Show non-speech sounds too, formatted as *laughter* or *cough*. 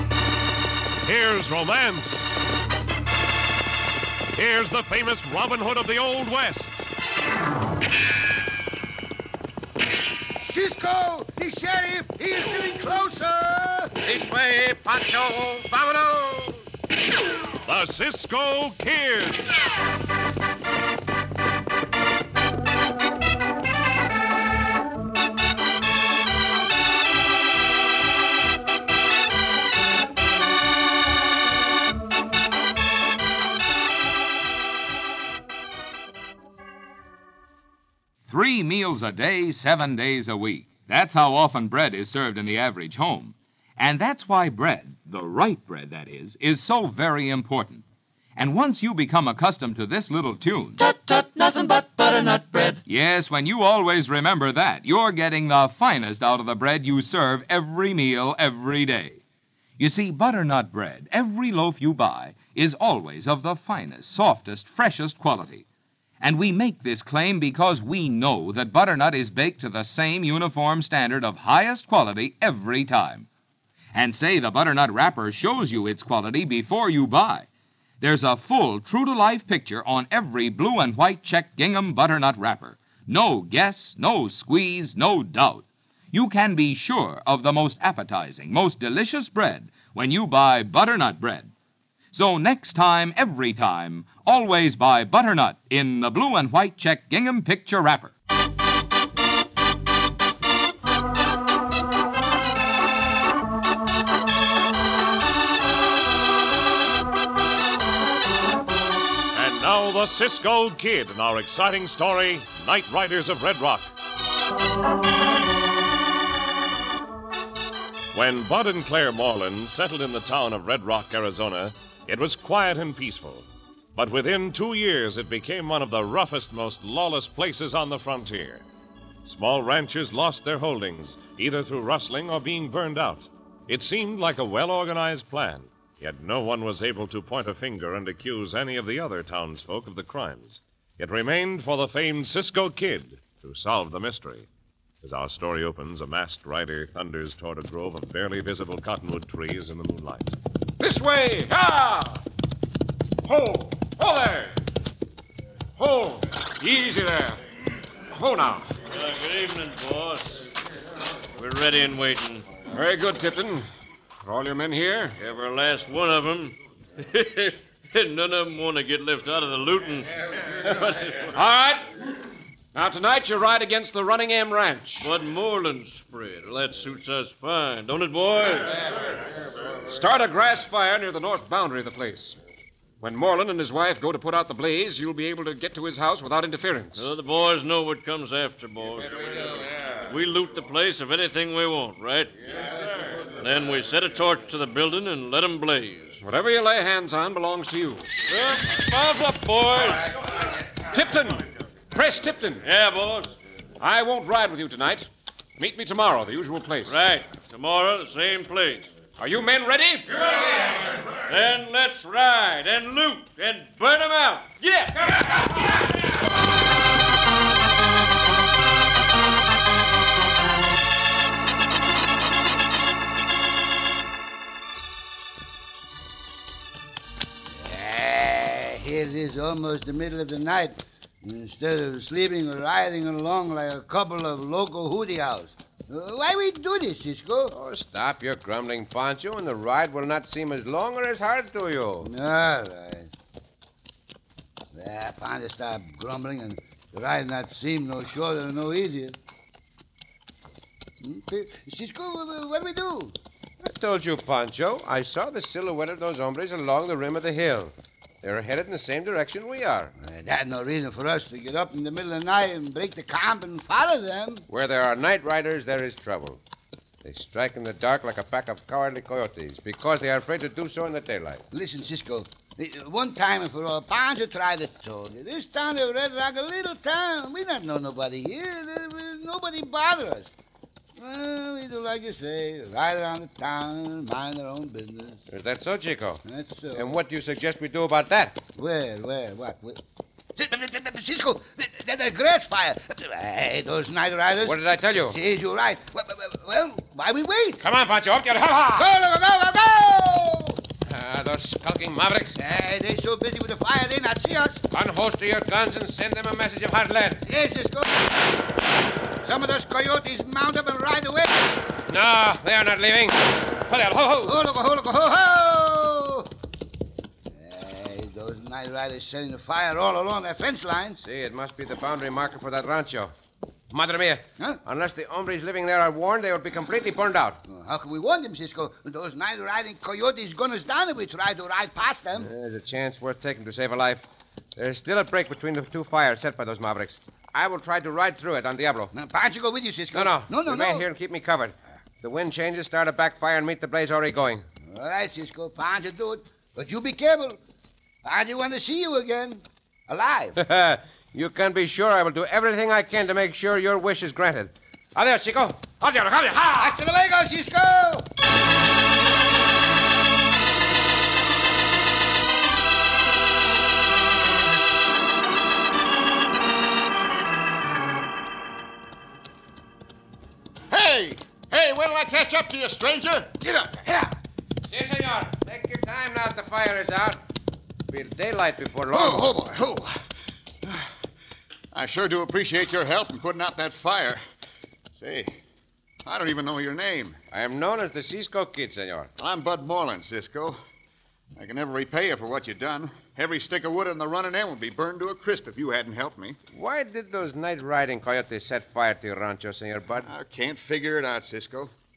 Here's romance. Here's the famous Robin Hood of the Old West. Cisco, the sheriff, he is getting closer. This way, Pancho, vámonos! The Cisco Kid. Three meals a day, seven days a week. That's how often bread is served in the average home. And that's why bread, the right bread that is, is so very important. And once you become accustomed to this little tune, Tut tut, nothing but butternut bread. yes, when you always remember that, you're getting the finest out of the bread you serve every meal, every day. You see, butternut bread, every loaf you buy, is always of the finest, softest, freshest quality. And we make this claim because we know that butternut is baked to the same uniform standard of highest quality every time. And say the butternut wrapper shows you its quality before you buy. There's a full, true to life picture on every blue and white check gingham butternut wrapper. No guess, no squeeze, no doubt. You can be sure of the most appetizing, most delicious bread when you buy butternut bread. So next time, every time, always buy butternut in the blue and white check gingham picture wrapper. And now the Cisco Kid in our exciting story, Night Riders of Red Rock. When Bud and Claire Morland settled in the town of Red Rock, Arizona, it was quiet and peaceful. But within two years, it became one of the roughest, most lawless places on the frontier. Small ranchers lost their holdings, either through rustling or being burned out. It seemed like a well organized plan, yet no one was able to point a finger and accuse any of the other townsfolk of the crimes. It remained for the famed Cisco Kid to solve the mystery. As our story opens, a masked rider thunders toward a grove of barely visible cottonwood trees in the moonlight. This way, ha! Ho, ho there! Ho, easy there. Ho now. good evening, boss. We're ready and waiting. Very good, Tipton. Are all your men here? Every last one of them. *laughs* None of them want to get left out of the looting. All right. Now, tonight you ride against the Runningham Ranch. But Moreland spread, well, that suits us fine, don't it, boys? Start a grass fire near the north boundary of the place. When Morland and his wife go to put out the blaze, you'll be able to get to his house without interference. Well, the boys know what comes after, boys. We loot the place of anything we want, right? Yes, sir. Then we set a torch to the building and let 'em blaze. Whatever you lay hands on belongs to you. Well, Bob up, boys. Tipton! Press Tipton! Yeah, boss. I won't ride with you tonight. Meet me tomorrow, the usual place. Right. Tomorrow, the same place. Are you men ready? Then let's ride and loot and burn 'em out. Yeah! Ah, here it is almost the middle of the night. Instead of sleeping or riding along like a couple of local hootie owls. Uh, Why we do this, Cisco? Oh, stop your grumbling, Pancho, and the ride will not seem as long or as hard to you. All right. There, Panda stop grumbling and the ride not seem no shorter, no easier. Hmm, P- Cisco, wh- wh- what we do? I told you, Pancho, I saw the silhouette of those hombres along the rim of the hill. They're headed in the same direction we are. Uh, that no reason for us to get up in the middle of the night and break the camp and follow them. Where there are night riders, there is trouble. They strike in the dark like a pack of cowardly coyotes because they are afraid to do so in the daylight. Listen, Cisco. the- uh, One time and for all, Pancho tried to tell you. This town of Red Rock, a little town. We don't know nobody here. There will nobody bother us. Well, we do like you say, ride around the town and mind our own business. Is that so, Chico? That's so. And what do you suggest we do about that? Where, where, what? Where? Cisco, the, the, the grass fire. Hey, those night riders. What did I tell you? Yes, you're right. What, what, Well, why we wait? Come on, Pancho, up your ha Go, go, go, go, go! Ah, those skulking mavericks. Hey, they so busy with the fire, they not see us. Unholster your guns and send them a message of hard lead. Yes, let's go. Some of those coyotes mount up and ride away. No, they are not leaving. Pull out, ho ho! Ho, look, ho, look, ho, ho! Hey, those night riders setting the fire all along that fence line. See, it must be the boundary marker for that rancho. Madre mia, Huh? unless the hombres living there are warned, they will be completely burned out. Well, How can we warn them, Cisco? Those night riding coyotes gun us down if we try to ride past them. There's a chance worth taking to save a life. There's still a break between the two fires set by those mavericks. I will try to ride through it on Diablo. Now, why don't you go with you, Cisco? No, no. No, no, Remain no. here and keep me covered. The wind changes, start a backfire, and meet the blaze already going. *laughs* All right, Cisco, Pancho do it. But you be careful. Pancho want to see you again. Alive. you can be sure I will do everything I can to make sure your wish is granted. Adios, Chico. Adios, adios. Ha! Hasta luego, Cisco! Hey! Hey, when'll I catch up to you, stranger? Get up here! Si, senor. Take your time now that the fire is out. Be daylight before long. Oh, oh boy, oh. I sure do appreciate your help in putting out that fire. Say, I don't even know your name. I am known as the Cisco Kid, senor. I'm Bud Moreland, Cisco. I can never repay you for what you've done. Every stick of wood in the running end would be burned to a crisp if you hadn't helped me. Why did those night riding coyotes set fire to your rancho, senor Bud? I can't figure it out, Cisco.